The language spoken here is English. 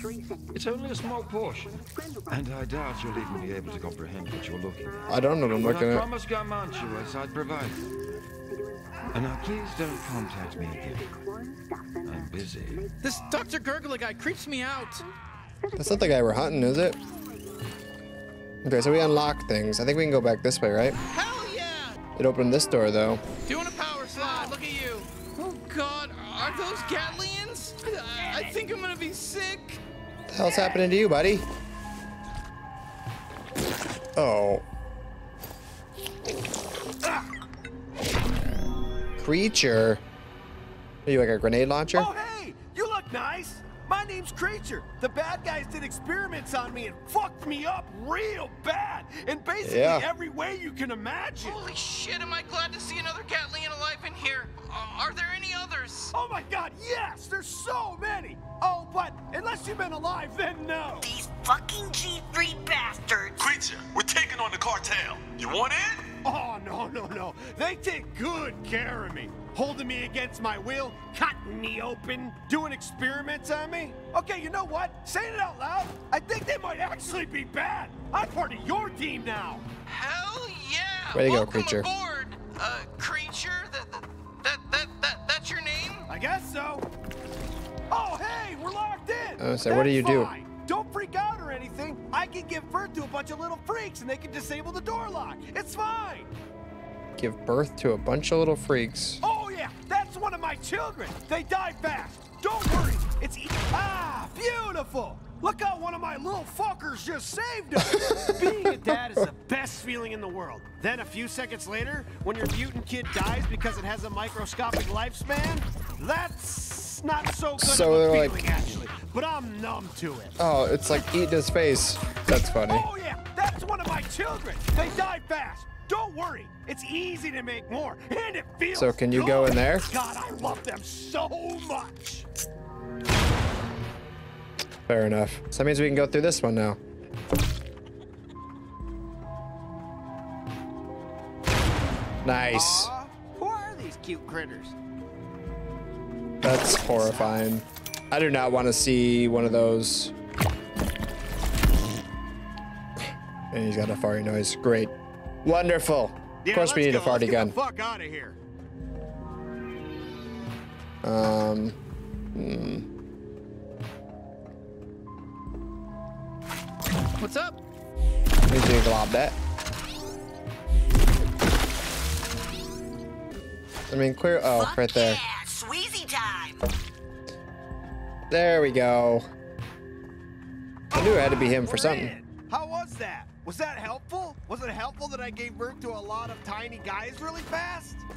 It's only a small portion, and I doubt you'll even be able to comprehend what you're looking at. I don't know what I'm But looking I at. promised Garmantuous I'd provide it. And now please don't contact me again. I'm busy. This Dr. Gurgla guy creeps me out. That's not the guy we're hunting, is it? Okay, so we unlock things. I think we can go back this way, right? It opened this door, though. Doing a power slide. Look at you. Oh God, are those Gatlians? I, uh, I think I'm gonna be sick. What the hell's happening to you, buddy? Oh. Creature. Are you like a grenade launcher? Oh, hey! You look nice! My name's Creature. The bad guys did experiments on me and fucked me up real bad in basically Yeah. every way you can imagine. Holy shit, am I glad to see another Gatlian alive in here. Uh, are there any others? Oh my god, yes! There's so many! Oh, but unless you've been alive, then no! These fucking G3 bastards! Creature, we're taking on the cartel. You want in? Oh, no, no, no. They take good care of me. Holding me against my will, cutting me open, doing experiments on me. Okay, you know what? Saying it out loud, I think they might actually be bad. I'm part of your team now. Hell yeah! Way to go, Creature. aboard, uh, creature. That, that that that that that's your name? I guess so. Oh, hey, we're locked in. I was gonna what do you do? fine. Don't freak out or anything. I can give birth to a bunch of little freaks and they can disable the door lock. It's fine. Give birth to a bunch of little freaks. Oh, yeah, that's one of my children. They die fast. Don't worry. It's e- ah, beautiful. Look how one of my little fuckers just saved us. Being a dad is the best feeling in the world. Then a few seconds later, when your mutant kid dies because it has a microscopic lifespan, that's not so good So of a they're feeling, like- actually. But I'm numb to it. Oh, it's like eating his face. That's funny. Oh yeah, that's one of my children. They die fast. Don't worry, it's easy to make more, and it feels. So can you good. go in there? God, I love them so much. Fair enough. So that means we can go through this one now. Nice. Who are these cute critters? That's horrifying. I do not want to see one of those. And he's got a farting noise. Great. Wonderful. Yeah, of course we let's need a go. Let's farty get gun. The fuck out of here. Um. hmm. What's up? Need to glob that. I mean, clear. Oh, right there. Sweezy time. There we go. I knew it had to be him for something. How was that? Was that helpful? Was it helpful that I gave birth to a lot of tiny guys really fast?